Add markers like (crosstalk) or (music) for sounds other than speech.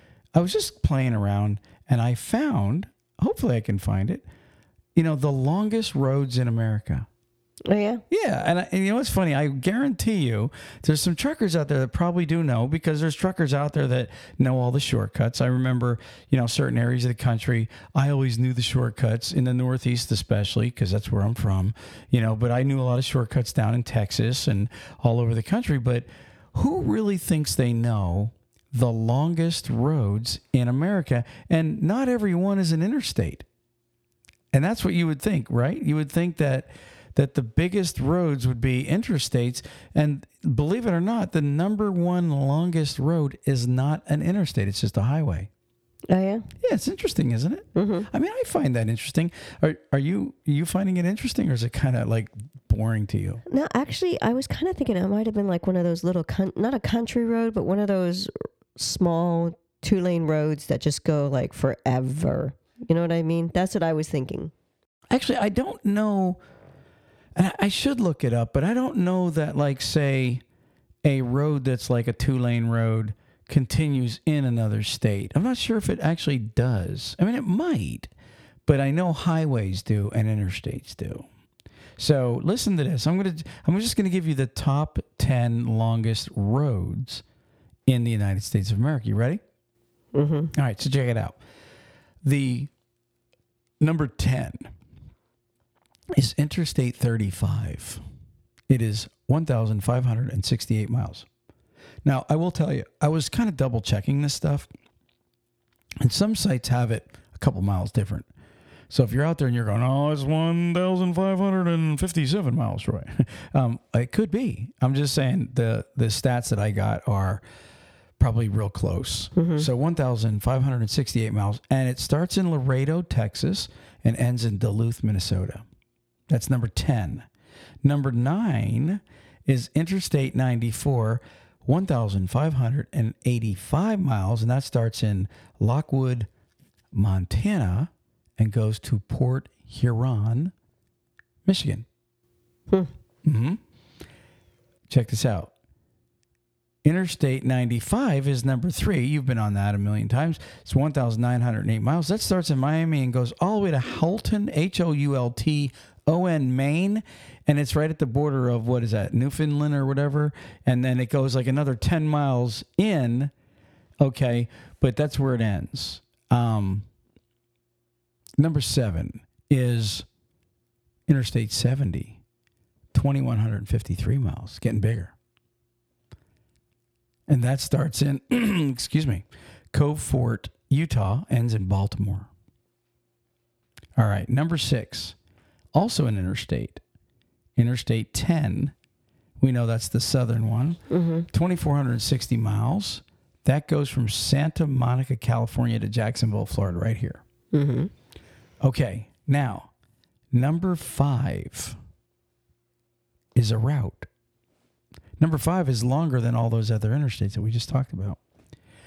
I was just playing around and I found, hopefully I can find it, you know, the longest roads in America. Oh yeah. Yeah, and, I, and you know what's funny? I guarantee you, there's some truckers out there that probably do know because there's truckers out there that know all the shortcuts. I remember, you know, certain areas of the country. I always knew the shortcuts in the Northeast, especially because that's where I'm from. You know, but I knew a lot of shortcuts down in Texas and all over the country. But who really thinks they know the longest roads in America? And not everyone is an interstate. And that's what you would think, right? You would think that that the biggest roads would be interstates and believe it or not, the number one longest road is not an interstate, it's just a highway. Oh yeah. Yeah, it's interesting, isn't it? Mm-hmm. I mean, I find that interesting. Are are you are you finding it interesting or is it kind of like boring to you? No, actually, I was kind of thinking it might have been like one of those little, con- not a country road, but one of those small two lane roads that just go like forever. You know what I mean? That's what I was thinking. Actually, I don't know. And I- should look it up, but I don't know that, like, say, a road that's like a two lane road continues in another state. I'm not sure if it actually does. I mean, it might, but I know highways do and interstates do. So listen to this. I'm gonna. I'm just gonna give you the top ten longest roads in the United States of America. You ready? Mm-hmm. All right, so check it out. The number 10 is Interstate 35. It is 1,568 miles. Now, I will tell you, I was kind of double checking this stuff, and some sites have it a couple miles different. So if you're out there and you're going, oh, it's 1,557 miles, (laughs) Troy, um, it could be. I'm just saying the the stats that I got are probably real close. So 1,568 miles, and it starts in Laredo, Texas, and ends in Duluth, Minnesota. That's number 10. Number nine is Interstate 94, 1,585 miles, and that starts in Lockwood, Montana, and goes to Port Huron, Michigan. hmm Check this out. Interstate 95 is number three. You've been on that a million times. It's 1,908 miles. That starts in Miami and goes all the way to Houlton, H O U L T O N, Maine. And it's right at the border of what is that, Newfoundland or whatever. And then it goes like another 10 miles in. Okay. But that's where it ends. Um, number seven is Interstate 70, 2,153 miles, getting bigger. And that starts in, (clears throat) excuse me, Cove Fort, Utah, ends in Baltimore. All right, number six, also an interstate, Interstate 10. We know that's the southern one, 2,460 miles. That goes from Santa Monica, California to Jacksonville, Florida, right here. Mm-hmm. Okay, now, number five is a route. Number five is longer than all those other interstates that we just talked about.